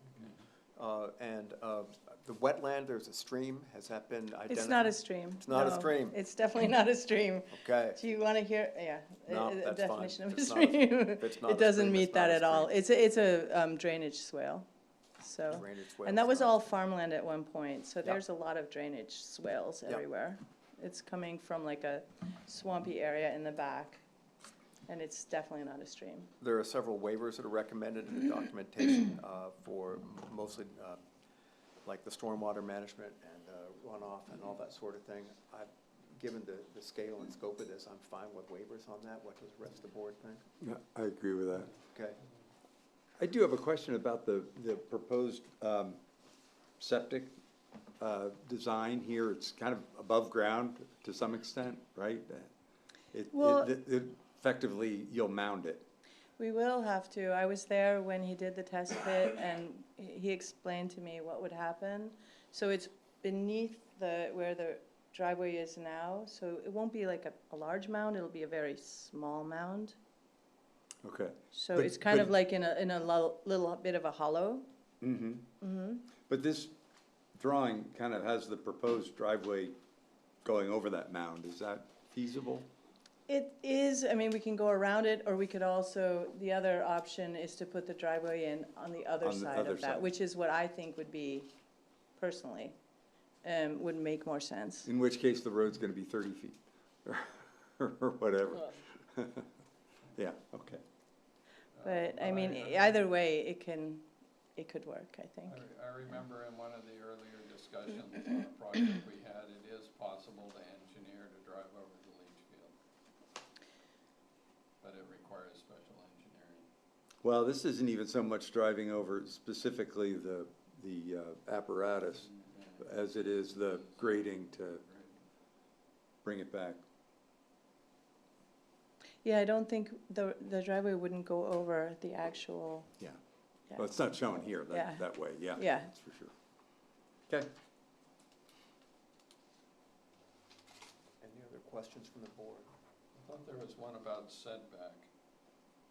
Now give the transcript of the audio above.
Uh, And uh, the wetland, there's a stream, has that been identified? It's not a stream. It's not a no. stream. It's definitely not a stream. Okay, Do you want to hear, yeah. uh, No, uh, that's fine. Definition of If a it's not a- stream. if it's not a It doesn't stream, meet it's not that a at all. It's, a it's a um, drainage swale, so. drainage swales. And that was not- all farmland at one point, so Yeah. there's a lot of drainage swales Yeah. everywhere. It's coming from like a swampy area in the back, and it's definitely not a stream. There are several waivers that are recommended in the documentation uh, for mostly uh, like the stormwater management and uh, runoff and all that sort of thing. I've, given the, the scale and scope of this, I'm fine with waivers on that. What does the rest of the board think? Yeah, I agree with that. Okay, I do have a question about the, the proposed um, septic uh, design here. It's kind of above ground to some extent, right? It- Well- It, it- effectively, you'll mound it. We will have to. I was there when he did the test pit and he explained to me what would happen. So it's beneath the, where the driveway is now, so it won't be like a, a large mound, it'll be a very small mound. Okay. So But- it's kind of but- like in a, in a lo- little bit of a hollow. Mm-hmm. But this drawing kind of has the proposed driveway going over that mound. Is that feasible? It is, I mean, we can go around it, or we could also, the other option is to put the driveway in on the other On the side other of that, side. which is what I think would be, personally, um, would make more sense. In which case, the road's gonna be thirty feet, or whatever. Yeah, okay. But, Oh, I mean, e-, either way, it can, it could work, I think. I re- I remember in one of the earlier discussions on a project we had, it is possible to engineer to drive over the leach field. But it requires special engineering. Well, this isn't even so much driving over specifically the, the uh, apparatus as it is the grading to bring it back. Yeah, I don't think the, the driveway wouldn't go over the actual, Yeah. Yeah. Well, it's not shown here Yeah. that, that way, yeah. Yeah. That's for sure. Okay. any other questions from the board? I thought there was one about setback.